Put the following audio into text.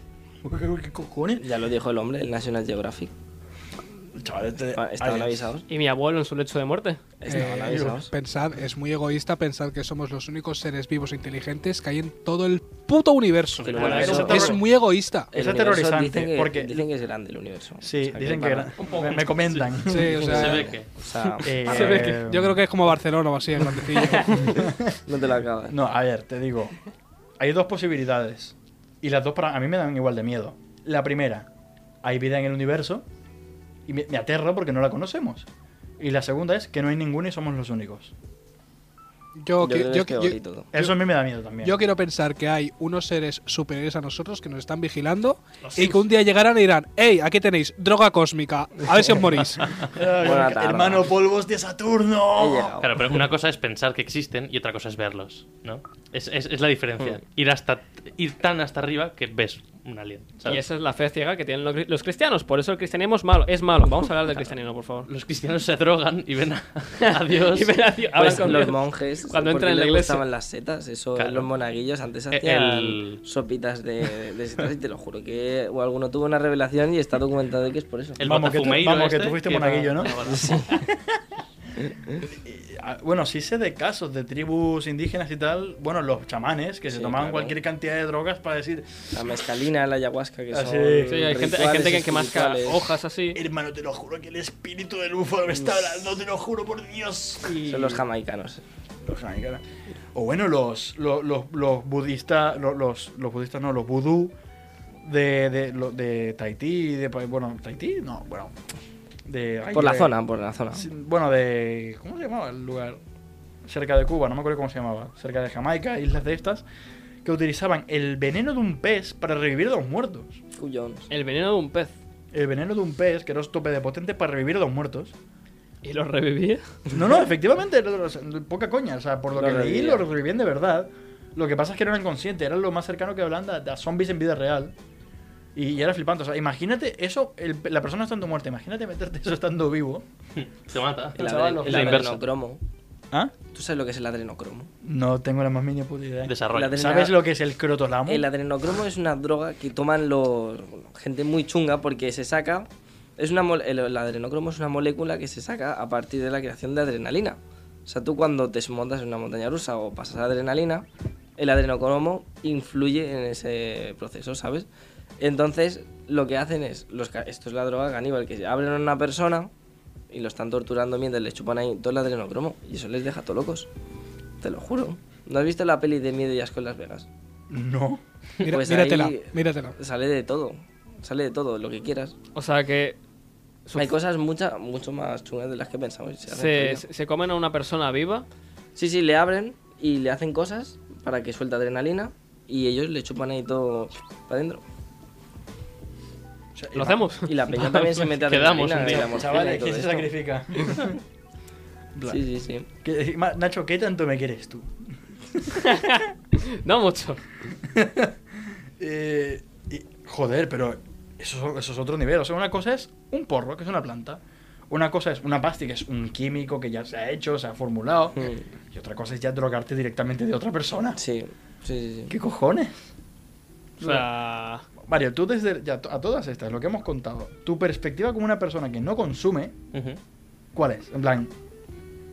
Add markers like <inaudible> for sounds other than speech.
<laughs> ¿Qué cojones? Ya lo dijo el hombre, el National Geographic. Ah, Chaval, este- Estaban aliens. avisados. ¿Y mi abuelo en su lecho de muerte? Estaban Eh, avisados. pensad, es muy egoísta pensar que somos los únicos seres vivos e inteligentes que hay en todo el puto universo. Pero bueno, eso- es <laughs> muy egoísta. El Es universo aterrorizante, Dicen que, porque- dicen que es grande el universo. O Sí, sea, que dicen que para- era- me, me comentan. Sí, o sea, Se ve que. O sea, <laughs> Eh, se ve que- yo creo que es como Barcelona o así, en grandecillo. no te lo acabas. No, a ver, te digo. Hay dos posibilidades. Y las dos para a mí me dan igual de miedo. La primera, hay vida en el universo y me, me aterra porque no la conocemos. Y la segunda es que no hay ninguna y somos los únicos. Yo Yo, que- creo yo- que yo- es que bonito todo. Eso a mí me da miedo también. yo quiero pensar que hay unos seres superiores a nosotros que nos están vigilando y que un día llegarán y dirán, hey, aquí tenéis droga cósmica, a ver si os morís. Ay, Buena tarde. hermano polvos de He Saturno. llegado. Claro, pero una cosa es pensar que existen y otra cosa es verlos, ¿no? Es, es, es la diferencia. Ir hasta ir tan hasta arriba que ves un alien. ¿sabes? Y esa es la fe ciega que tienen los, cri- los cristianos. Por eso el cristianismo es malo. Es malo. Vamos <laughs> a hablar del cristianismo, por favor. Los cristianos se drogan y ven a, a Dios. Y ven a Dios, hablan Pues con los Dios. monjes, Cuando porque entran en la les iglesia. E- gustaban las setas, eso Claro. los monaguillos antes Eh, hacían el- sopitas <laughs> de, de setas y te lo juro que o alguno tuvo una revelación y está documentado de que es por eso. El Vamos, que tú- botafumeiro vamos, que este, tú fuiste va- monaguillo, <laughs> ¿no? bueno. Ah, Bueno, sí sé de casos de tribus indígenas y tal. Bueno, los chamanes que se Sí, tomaban claro. cualquier cantidad de drogas para decir, La mezcalina, la ayahuasca que Ah, son sí. Sí, Sí, hay gente, hay rituales gente que, que masca espirituales. hojas así. hermano, te lo juro que el espíritu del búfalo me está hablando, te lo juro por Dios. Y- Son los jamaicanos. Los Hankara. O bueno, los, los, los, los budistas, los, los, los budistas no, los vudú de, de, lo- de Tahití, de, pa- bueno, Tahití, no, bueno, de... ay, Por la eh. de- zona, por la zona. sí, Bueno, de... ¿Cómo se llamaba el lugar? Cerca de Cuba, no me acuerdo cómo se llamaba, cerca de Jamaica, islas de estas, que utilizaban el veneno de un pez para revivir a los muertos. Cuyones. El veneno de un pez. El veneno de un pez, que era un tope de potente para revivir a los muertos. ¿Y lo reviví? No, no, efectivamente, lo- lo- poca coña. O sea, por lo, Lo que leí, lo revivían. revivían de verdad. Lo que pasa es que no eran conscientes, era lo más cercano que hablaban de- de a zombies en vida real. Y, y era flipante. O sea, imagínate eso, el- la persona estando muerta, imagínate meterte eso estando vivo. Te mata. El, chaval, adre- los- el la inversa. adrenocromo. ¿Ah? ¿Tú sabes lo que es el adrenocromo? No tengo la más mínima puta idea. Desarrollo. La adrenalina- ¿Sabes lo que es el crotolamo? El adrenocromo es una droga que toman los gente muy chunga porque se saca es una mol- el, el adrenocromo es una molécula que se saca a partir de la creación de adrenalina. O sea, tú cuando te montas en una montaña rusa o pasas adrenalina, el adrenocromo influye en ese proceso, ¿sabes? Entonces, lo que hacen es los ca- esto es la droga caníbal que abren a una persona y lo están torturando mientras le chupan ahí todo el adrenocromo y eso les deja todo locos. Te lo juro. ¿No has visto la peli de Miedo y Asco en Las Vegas? No. Mira- Pues míratela, ahí- míratela. Sale de todo. Sale de todo, lo que quieras. O sea que Su- Hay cosas mucha, mucho más chungas de las que pensamos. y se hacen se, frío. se- se comen a una persona viva. Sí, sí, le abren y le hacen cosas para que suelta adrenalina y ellos le chupan ahí todo para adentro. O sea, ¿Lo hacemos? Y la peña también se mete Quedamos adrenalina. un día. y la morfina y Chavales, todo ¿quién se esto. <laughs> sacrifica? <laughs> Sí, sí, sí. ¿Qué- Ma- Nacho, ¿qué tanto me quieres tú? <laughs> No mucho. Eh, y- joder, pero eso, eso es otro nivel. O sea, una cosa es un porro, que es una planta. Una cosa es una pasti, que es un químico que ya se ha hecho, se ha formulado. Mm. Y otra cosa es ya drogarte directamente de otra persona. Sí, sí, sí. sí. ¿Qué cojones? O sea, Mario, tú desde ya to- a todas estas, lo que hemos contado, tu perspectiva como una persona que no consume, Ujú. ¿cuál es? En plan,